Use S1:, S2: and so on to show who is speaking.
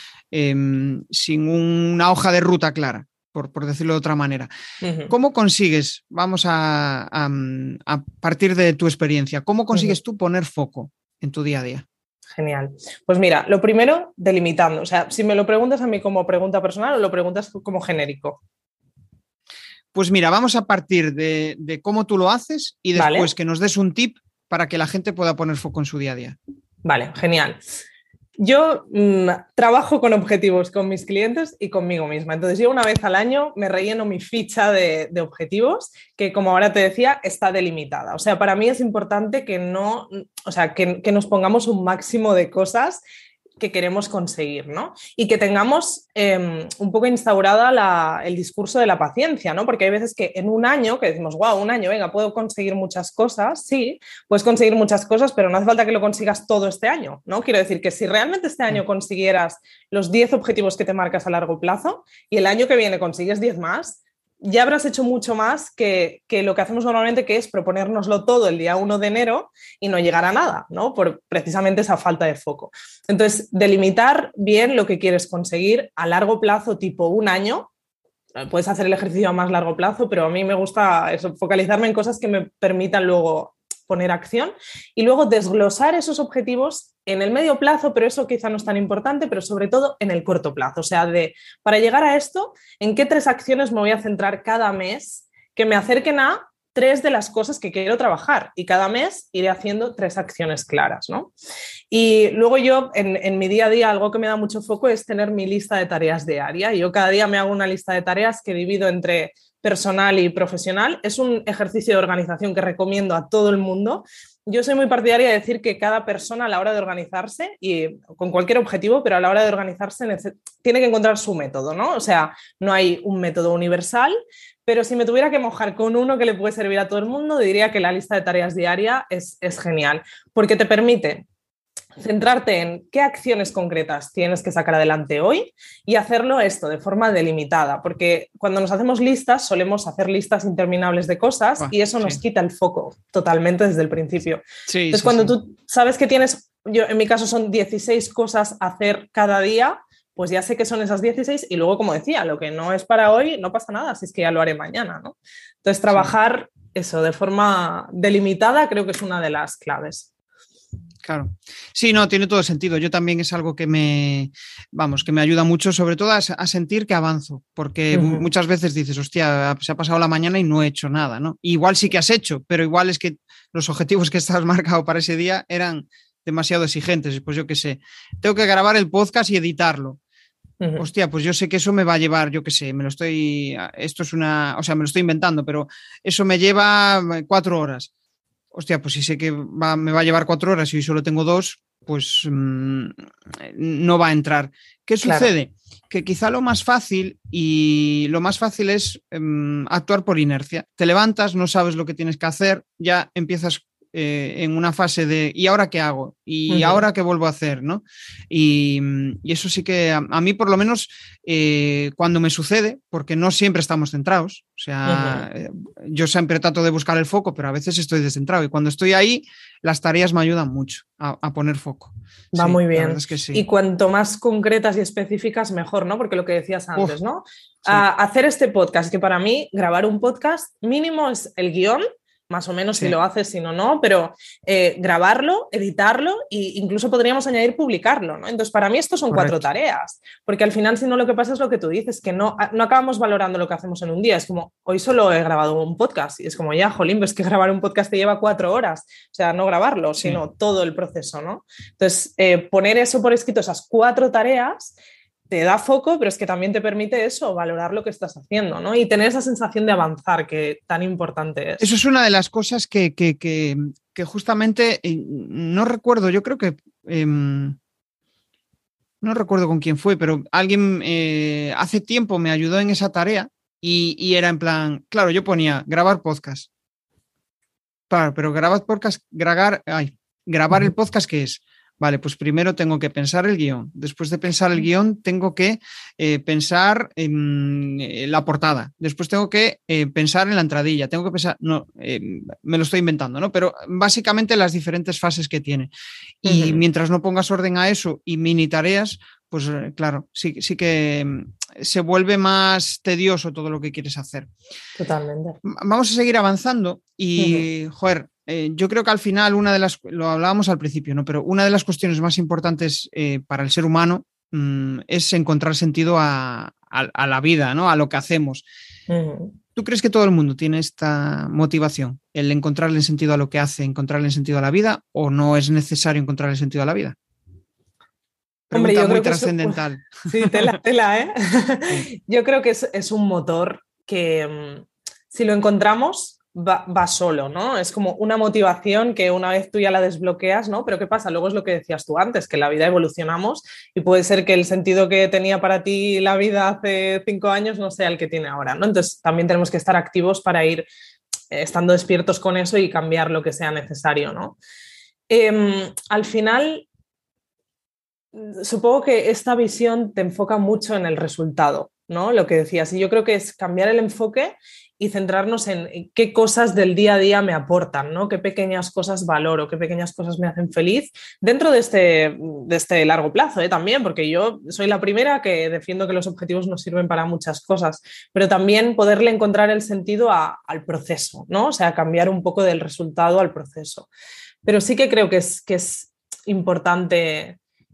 S1: em, sin una hoja de ruta clara por, decirlo de otra manera. ¿Cómo consigues, vamos a, partir de tu experiencia, cómo consigues tú poner foco en tu día a día?
S2: Genial. Pues mira, lo primero, delimitando. O sea, si me lo preguntas a mí como pregunta personal o lo preguntas como genérico.
S1: Pues mira, vamos a partir de, cómo tú lo haces y después que nos des un tip para que la gente pueda poner foco en su día a día.
S2: Vale, genial. Yo mm, trabajo con objetivos con mis clientes y conmigo misma. Entonces yo una vez al año me relleno mi ficha de, objetivos que, como ahora te decía, está delimitada. O sea, para mí es importante que no, o sea, que nos pongamos un máximo de cosas que queremos conseguir, ¿no? Y que tengamos em, un poco instaurada el discurso de la paciencia, ¿no? Porque hay veces que en un año, que decimos, wow, un año, venga, puedo conseguir muchas cosas, sí, puedes conseguir muchas cosas, pero no hace falta que lo consigas todo este año, ¿no? Quiero decir que si realmente este año mm. consiguieras los 10 objetivos que te marcas a largo plazo y el año que viene consigues 10 más, ya habrás hecho mucho más que, lo que hacemos normalmente, que es proponérnoslo todo el día 1 de enero y no llegar a nada, ¿no? Por precisamente esa falta de foco. Entonces, delimitar bien lo que quieres conseguir a largo plazo, tipo un año. Puedes hacer el ejercicio a más largo plazo, pero a mí me gusta focalizarme en cosas que me permitan luego poner acción y luego desglosar esos objetivos en el medio plazo, pero eso quizá no es tan importante, pero sobre todo en el corto plazo. O sea, de para llegar a esto, ¿en qué tres acciones me voy a centrar cada mes que me acerquen a tres de las cosas que quiero trabajar y cada mes iré haciendo tres acciones claras, ¿no? Y luego yo en, mi día a día algo que me da mucho foco es tener mi lista de tareas diaria. Yo cada día me hago una lista de tareas que divido entre personal y profesional. Es un ejercicio de organización que recomiendo a todo el mundo. Yo soy muy partidaria de decir que cada persona a la hora de organizarse, y con cualquier objetivo, pero a la hora de organizarse tiene que encontrar su método, ¿no? O sea, no hay un método universal, pero si me tuviera que mojar con uno que le puede servir a todo el mundo, diría que la lista de tareas diaria es, es genial, porque te permite centrarte en qué acciones concretas tienes que sacar adelante hoy y hacerlo esto de forma delimitada, porque cuando nos hacemos listas solemos hacer listas interminables de cosas y eso nos quita el foco totalmente desde el principio. Entonces, cuando tú sabes que tienes, yo en mi caso son 16 cosas a hacer cada día, pues ya sé que son esas 16 y luego, como decía, lo que no es para hoy no pasa nada, si es que ya lo haré mañana, ¿no? Entonces, trabajar eso de forma delimitada creo que es una de las claves.
S1: Claro. Sí, no, tiene todo sentido. Yo también es algo que me, vamos, que me ayuda mucho, sobre todo a, sentir que avanzo, porque muchas veces dices, hostia, se ha pasado la mañana y no he hecho nada, ¿no? igual sí que has hecho, pero igual es que los objetivos que estás marcado para ese día eran demasiado exigentes. Pues yo qué sé, tengo que grabar el podcast y editarlo. Hostia, pues yo sé que eso me va a llevar, yo qué sé, me lo estoy, esto es una, o sea, me lo estoy inventando, pero eso me lleva cuatro horas hostia, pues si sé que me va a llevar cuatro horas y solo tengo dos, pues mm, no va a entrar. ¿Qué sucede? Que quizá lo más fácil y lo más fácil es em, actuar por inercia. Te levantas, no sabes lo que tienes que hacer, ya empiezas eh, en una fase de ¿y ahora qué hago? ¿Y ahora qué vuelvo a hacer? ¿no? Y, eso sí que a, mí por lo menos eh, cuando me sucede, porque no siempre estamos centrados, o sea, eh, yo siempre trato de buscar el foco, pero a veces estoy descentrado y cuando estoy ahí, las tareas me ayudan mucho a, poner foco.
S2: Va muy bien. Y cuanto más concretas y específicas, mejor, ¿no? Porque lo que decías antes, ¿no? hacer este podcast, que para mí grabar un podcast mínimo es el guion más o menos si lo haces, si no, no, pero eh, grabarlo, editarlo e incluso podríamos añadir publicarlo, ¿no? Entonces, para mí esto son cuatro tareas, porque al final, si no, lo que pasa es lo que tú dices, que no, no acabamos valorando lo que hacemos en un día, es como, hoy solo he grabado un podcast y es como, ya, jolín, es que grabar un podcast te lleva cuatro horas, o sea, no grabarlo, sino todo el proceso, ¿no? Entonces, eh, poner eso por escrito, esas cuatro tareas, te da foco, pero es que también te permite eso, valorar lo que estás haciendo, ¿no? Y tener esa sensación de avanzar que tan importante es.
S1: Eso es una de las cosas que, justamente eh, no recuerdo, yo creo que... Em, no recuerdo con quién fue, pero alguien eh, hace tiempo me ayudó en esa tarea y, era en plan, claro, yo ponía grabar podcast. Claro, pero grabar podcast, grabar, ay, grabar el podcast, ¿qué es? Vale, pues primero tengo que pensar el guion. Después de pensar el guion, tengo que eh, pensar en eh, la portada. Después tengo que eh, pensar en la entradilla. Tengo que pensar, no, me lo estoy inventando, ¿no? Pero básicamente las diferentes fases que tiene. Y mientras no pongas orden a eso y mini tareas, pues claro, sí, sí que mm, se vuelve más tedioso todo lo que quieres hacer.
S2: Totalmente.
S1: Vamos a seguir avanzando y, joder, eh, yo creo que al final una de las, lo hablábamos al principio, ¿no? Pero una de las cuestiones más importantes eh, para el ser humano mm, es encontrar sentido a, la vida, ¿no? A lo que hacemos. ¿Tú crees que todo el mundo tiene esta motivación, el encontrarle sentido a lo que hace, encontrarle sentido a la vida, o no es necesario encontrarle sentido a la vida?
S2: Hombre, yo muy trascendental. Sí, tela, tela, ¿eh? Yo creo que es, es un motor que mm, si lo encontramos, va, solo, ¿no? Es como una motivación que una vez tú ya la desbloqueas, ¿no? Pero ¿qué pasa? Luego es lo que decías tú antes, que la vida evolucionamos y puede ser que el sentido que tenía para ti la vida hace cinco años no sea el que tiene ahora, ¿no? Entonces también tenemos que estar activos para ir eh, estando despiertos con eso y cambiar lo que sea necesario, ¿no? Em, al final, supongo que esta visión te enfoca mucho en el resultado, ¿no? Lo que decías. Y yo creo que es cambiar el enfoque y centrarnos en qué cosas del día a día me aportan, ¿no? Qué pequeñas cosas valoro, qué pequeñas cosas me hacen feliz dentro de este, de este largo plazo ¿eh? también, porque yo soy la primera que defiendo que los objetivos nos sirven para muchas cosas, pero también poderle encontrar el sentido al proceso, ¿no? O sea, cambiar un poco del resultado al proceso. Pero sí que creo que es, que es importante